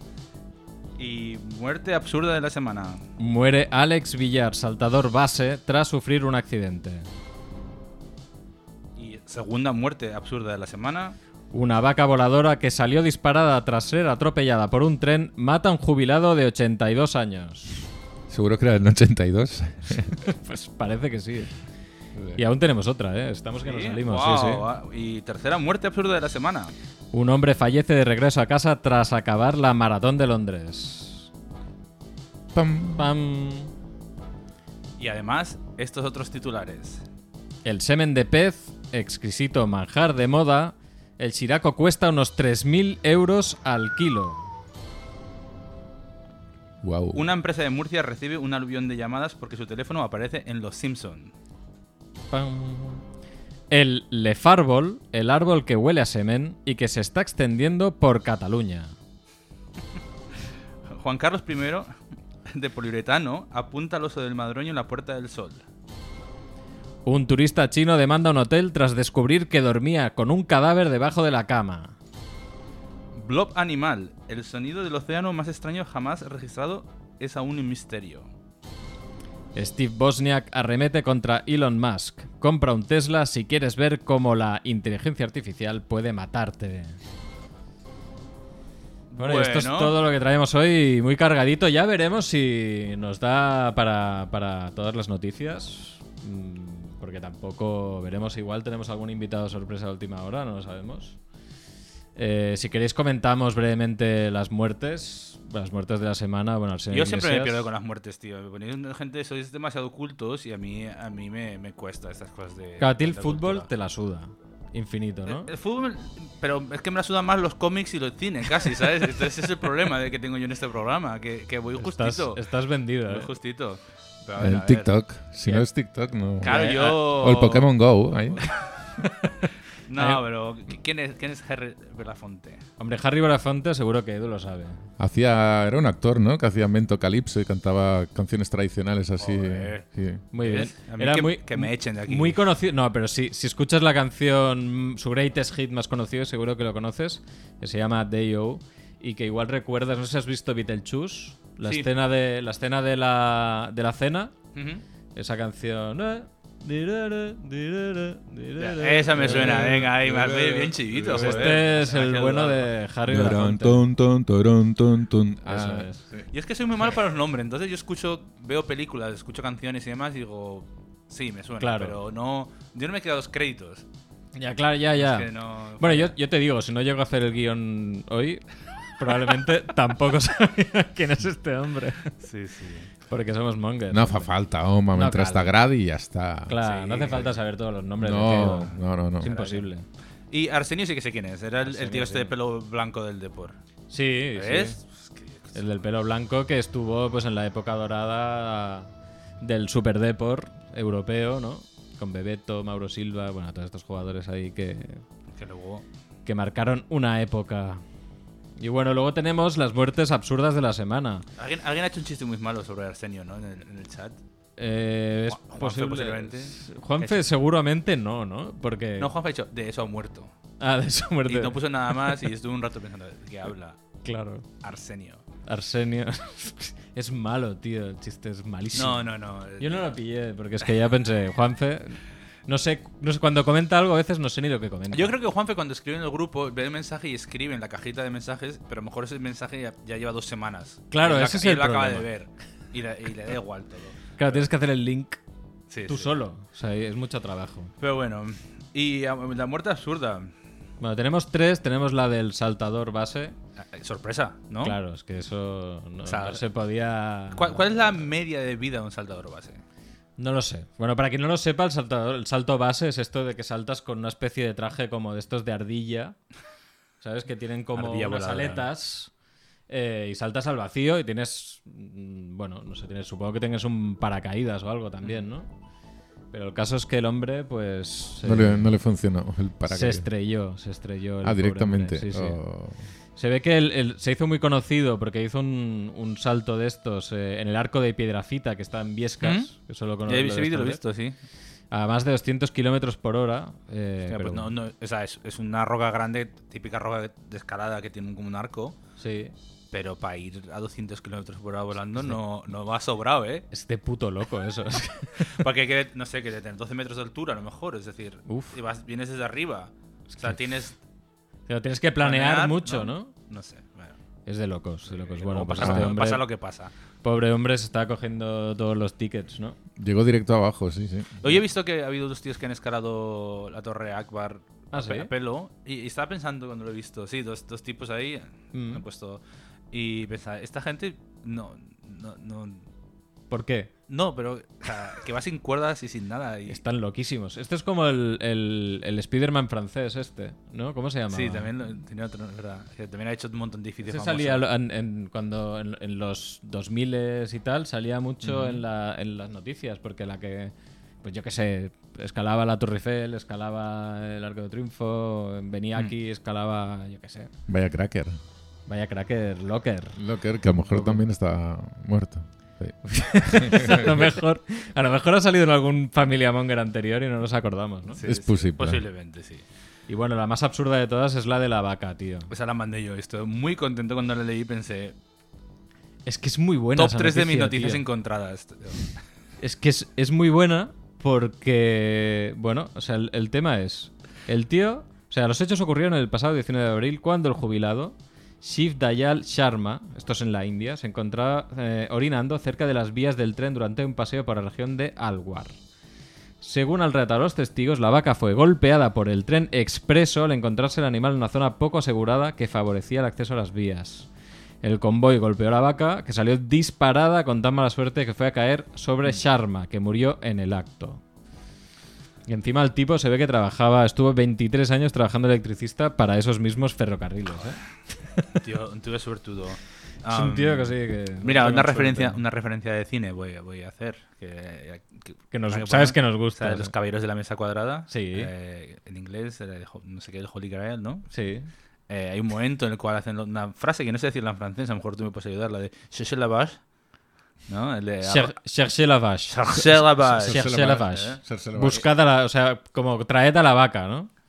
Y muerte absurda de la semana. Muere Alex Villar, saltador base, tras sufrir un accidente. Y segunda muerte absurda de la semana. Una vaca voladora que salió disparada tras ser atropellada por un tren mata a un jubilado de 82 años. Seguro que era el 82. Pues parece que sí. Y aún tenemos otra, ¿eh? Estamos que nos Sí, salimos. wow, sí, sí. ah, Y tercera muerte absurda de la semana. Un hombre fallece de regreso a casa tras acabar la maratón de Londres. Pam. Pam. Y además, estos otros titulares. El semen de pez, exquisito manjar de moda. El chiraco cuesta unos 3.000 euros al kilo. Wow. Una empresa de Murcia recibe un aluvión de llamadas porque su teléfono aparece en Los Simpson. Pam. El lefárbol, el árbol que huele a semen y que se está extendiendo por Cataluña. Juan Carlos I, de poliuretano, apunta al oso del madroño en la Puerta del Sol. Un turista chino demanda un hotel tras descubrir que dormía con un cadáver debajo de la cama. Blob Animal, el sonido del océano más extraño jamás registrado es aún un misterio. Steve Bosniak arremete contra Elon Musk. Compra un Tesla si quieres ver cómo la inteligencia artificial puede matarte. Bueno, y esto es Bueno. todo lo que traemos hoy, muy cargadito. Ya veremos si nos da para, para todas las noticias. Mm, Porque tampoco veremos, igual tenemos algún invitado sorpresa de última hora, no lo sabemos. Eh, si queréis comentamos brevemente las muertes, las muertes de la semana. Bueno, al señor Yo siempre me Iglesias. pierdo con las muertes, tío. Me ponéis una gente, sois demasiado cultos y a mí, a mí me, me cuesta estas cosas de... Claro, a ti el de fútbol cultura. te la suda. Infinito, ¿no? Eh, El, el fútbol, pero es que me la sudan más los cómics y los cines, casi, ¿sabes? Entonces ese es el problema de que tengo yo en este programa, que, que voy Estás, justito. estás vendido, Voy ¿eh? justito. Pero a ver, a El ver. TikTok. Si Bien. Eh, no es TikTok, no. Claro, yo... O el Pokémon Go. ahí. No, pero ¿qui- ¿quién es, quién es Harry Belafonte? Hombre, Harry Belafonte seguro que Edu lo sabe. Hacía, era un actor, ¿no? Que hacía mento calipso y cantaba canciones tradicionales así. Joder. sí. Muy bien. ¿Ves? A mí que- que me echen de aquí. Muy conocido. No, pero sí, si escuchas la canción, mm, su greatest hit más conocido, seguro que lo conoces, que se llama Day O, y que igual recuerdas, no sé si has visto Beetlejuice, la Sí. escena de la escena de la, de la cena, Ujú. esa canción. eh, direre, direre, direre, Esa me suena, direre. venga, ahí más bien, bien chivito. Pues joder. Eh, este es el Ángel bueno Eduardo. de Harry Tarán, Belafonte. tun, tun, tarán, tun, tun. Ah, Eso es. Y es que soy muy malo para los nombres, entonces yo escucho, veo películas, escucho canciones y demás y digo, sí, me suena, Claro. pero no, yo no me he quedado los créditos. Ya, claro, ya, ya. que no- Bueno, yo, yo te digo, si no llego a hacer el guión hoy, probablemente tampoco sabía quién es este hombre. Sí, sí. Porque somos mongers. No hace falta, Oma, No, mientras claro. está Grady y ya está. Claro, Sí. no hace falta saber todos los nombres. No, de Teo. no, no, no. Es imposible. Y Arsenio sí que sé quién es, era el, el Arsenio, tío este sí. de pelo blanco del Depor. Sí, sí. ¿Ves? Es que- El del pelo blanco que estuvo pues en la época dorada del Super Depor europeo, ¿no? Con Bebeto, Mauro Silva, bueno, todos estos jugadores ahí que, que luego... que marcaron una época. Y bueno, luego tenemos las muertes absurdas de la semana. ¿Alguien, alguien ha hecho un chiste muy malo sobre Arsenio, ¿no? En el, en el chat. Eh, es Ju- Juanfe, posible. posiblemente. Juanfe seguramente no, ¿no? Porque. No, Juan ha dicho, de eso ha muerto. Ah, de su muerte. Y no puso nada más y estuve un rato pensando, ¿de qué habla? Claro. Arsenio. Arsenio. es malo, tío. El chiste es malísimo. No, no, no. Yo no lo pillé, porque es que ya pensé, Juanfe. No sé, no sé, cuando comenta algo a veces no sé ni lo que comenta. Yo creo que Juanfe cuando escribe en el grupo ve el mensaje y escribe en la cajita de mensajes, pero a lo mejor ese mensaje ya, ya lleva dos semanas. Y Claro, él la- ese es y él el lo acaba de problema. ver. Y le, y le da igual todo. Claro, tienes que hacer el link Sí, tú sí. solo. O sea, es mucho trabajo. Pero bueno, y ah, la muerte absurda. Bueno, tenemos tres. Tenemos la del saltador base. Ah, eh, Sorpresa, ¿no? Claro, es que eso no, O sea, no se podía. ¿Cuál, cuál es la media de vida de un saltador base? No lo sé. Bueno, para quien no lo sepa, el, saltador- el salto base es esto de que saltas con una especie de traje como de estos de ardilla. ¿Sabes? Que tienen como Ardilla unas voladora. aletas eh, y saltas al vacío y tienes. mm, Bueno, no sé, tienes, supongo que tienes un paracaídas o algo también, ¿no? Pero el caso es que el hombre, pues. No, eh, le, no le funcionó el paracaídas. se estrelló, se estrelló. el Ah, pobre directamente. hombre. Sí, sí. Oh. Se ve que él- él se hizo muy conocido porque hizo un, un salto de estos eh, en el arco de Piedrafita que está en Viescas. ¿Mm? Que solo ya he visto lo el vídeo, lo he ves visto, sí. Eh, a más de 200 kilómetros por hora. eh, Hostia, pero pues no, bueno, no, o sea, es, es una roca grande, típica roca de escalada que tiene como un arco, Sí. pero para ir a 200 kilómetros por hora volando no, no va sobrado, ¿eh? Es de puto loco eso. es que- Porque hay que, no sé, que tener 12 metros de altura a lo mejor, es decir, Uf. y vas- vienes desde arriba. O sea, tienes. pero tienes que planear, mucho, ¿no? No sé. Bueno, Es de locos, de locos. Luego Bueno, pues pasa, este lo- hombre, pasa lo que pasa. pobre hombre se está cogiendo todos los tickets, ¿no? Llegó directo abajo, sí, sí. Hoy he visto que ha habido dos tíos que han escalado la torre Akbar Ah, a ¿sí? pe- a pelo. Y, y estaba pensando cuando lo he visto. Sí, dos, dos tipos ahí Mm. han puesto. Y pensaba, esta gente no. No, no, ¿Por qué? no, pero o sea, que va sin cuerdas y sin nada. Y, Están loquísimos. Este es como el, el, el Spider-Man francés este, ¿no? ¿Cómo se llama? sí, también lo- tenía otro, es ¿verdad? Que también ha hecho un montón de edificios. Ese famosos. salía lo- en, en- cuando en, en los 2000 y tal, salía mucho en, la- en las noticias, porque la que, pues yo qué sé, escalaba la Torre Eiffel, escalaba el Arco de Triunfo, venía aquí, escalaba, yo qué sé, Vaya cracker. vaya cracker, locker. Locker, que a lo mejor también está muerto. Sí. a, lo mejor, a lo mejor ha salido en algún Familia Monger anterior y no nos acordamos, ¿no? Sí, Es sí, posible. Posiblemente, sí. Y bueno, la más absurda de todas es la de la vaca, tío. Pues la mandé yo. Estoy muy contento cuando la leí. Pensé, Es que es muy buena. top esa 3 de mis noticia, noticias tío. encontradas. Es que es, es muy buena porque, bueno, o sea, el, el tema es, el tío, o sea, los hechos ocurrieron el pasado 19 de abril cuando el jubilado Shiv Dayal Sharma, esto es en la India, se encontraba eh, orinando cerca de las vías del tren durante un paseo por la región de Alwar. Según al relatar los testigos, la vaca fue golpeada por el tren expreso al encontrarse el animal en una zona poco asegurada que favorecía el acceso a las vías. El convoy golpeó a la vaca, que salió disparada con tan mala suerte que fue a caer sobre Sharma, que murió en el acto. Y encima el tipo se ve que trabajaba, estuvo 23 años trabajando electricista para esos mismos ferrocarriles. ¿eh? Tío, un tío suertudo. Es un Am, tío que sí, que... Mira, que una nos referencia, suelta. una referencia de cine voy, voy a hacer. Que, Que nos- hay poner, sabes que nos gusta, Ah, ¿sabes? sí. Los Caballeros de la Mesa Cuadrada. Sí. eh, en inglés, eh, jo- no sé qué, el Holy Grail, ¿no? Sí. Eh, hay un momento en el cual hacen lo- una frase que no sé decirla en francés, a lo mejor tú me puedes ayudar, la de Cherchez la vache. ¿No? El de. Cher- Cherchez la vache. Cherchez la vache. Cherchez Cherchez la la vache. vache, Cherchez la vache. Buscad a la... O sea, como traed a la vaca, ¿no?